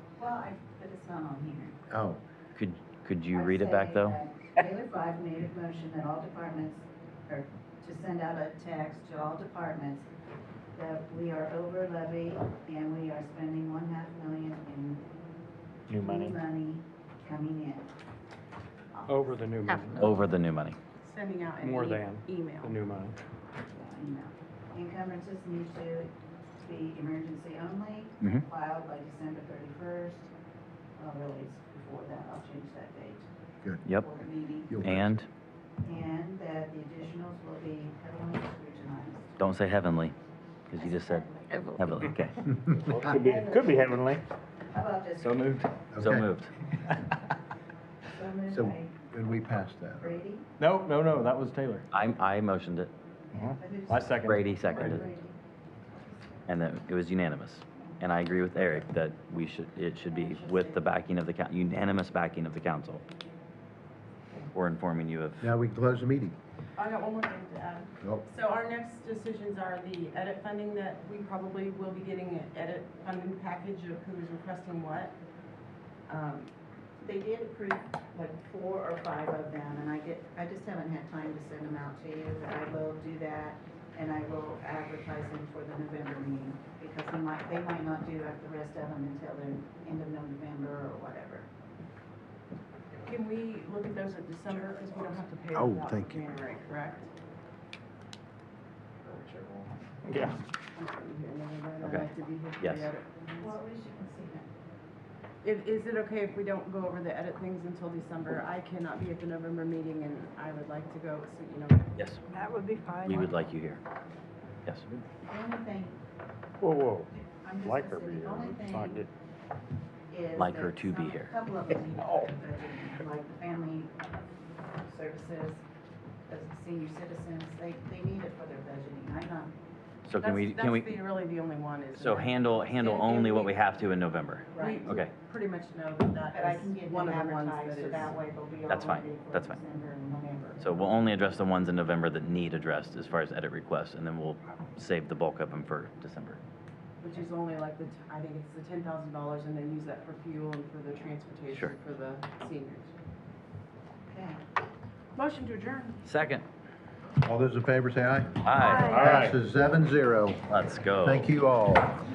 Well, I, but it's not on here. Oh, Could, could you I read it back say though? that Taylor Five made a motion that all departments, or to send out a text to all departments that we are over levy and we are spending one half million in. New money. money coming in. Over the new money, Over the new money. Sending out an More e- than. email. the new money. You know, Encumbrances need to be emergency only, Mhm. filed by December thirty-first. Well, really, it's before that, I'll change that date. Yep. for the meeting. you'll. And And that the additionals will be heavily scrutinized. don't say heavenly, because you just said heavenly. Okay. Could be, could be heavenly. How about this? So moved. So Okay. moved. So moved So- by And we passed that. Brady, No, no, no, that was Taylor. I, I motioned it. Mm-hmm. but who's- I second. Brady seconded it. Brady. And then it was unanimous. And I agree with Eric that we should, it should be with the backing of the, coun- unanimous backing of the council. We're informing you of, Now we can close the meeting. I got one more thing to add. Nope. So our next decisions are the edit funding that we probably will be getting an edit funding package of who is requesting what. Um, They did approve like four or five of them, and I get, I just haven't had time to send them out to you. I will do that, and I will advertise them for the November meeting, because they might, they might not do like the rest of them until the end of November or whatever. Can we look at those at December, because we don't have to pay Oh, them out in thank you. January, correct? Yeah. Okay. Yes. Well, we should consider. Is, is it okay if we don't go over the edit things until December? I cannot be at the November meeting, and I would like to go, so, you know, yes, That would be fine. we would like you here. Yes. The only thing, Whoa, whoa. I'm just Like gonna her say, being the only thing. not get is Like her that to be some- here. Couple of them, Oh. No. like family services, as senior citizens, they, they need it for their budgeting. I'm not, So can we, that's, can that's we, the, really the only one is. so that handle, handle Yeah, only can what we- we have to in November. right, we- Okay, Pretty much know that but I that can is get one them of the ones that advertised, so is. that way they'll be all That's fine. ready for That's fine. December and whenever. so we'll only address the ones in November that need addressed as far as edit requests, and then we'll save the bulk of them for December. Which is only like the, t- I think it's the ten thousand dollars and then use that for fuel and for the Sure. transportation for the seniors. Okay. Motion to adjourn. Second. All those in favor say aye. Hi. All right. Passes seven zero. Let's go. Thank you all.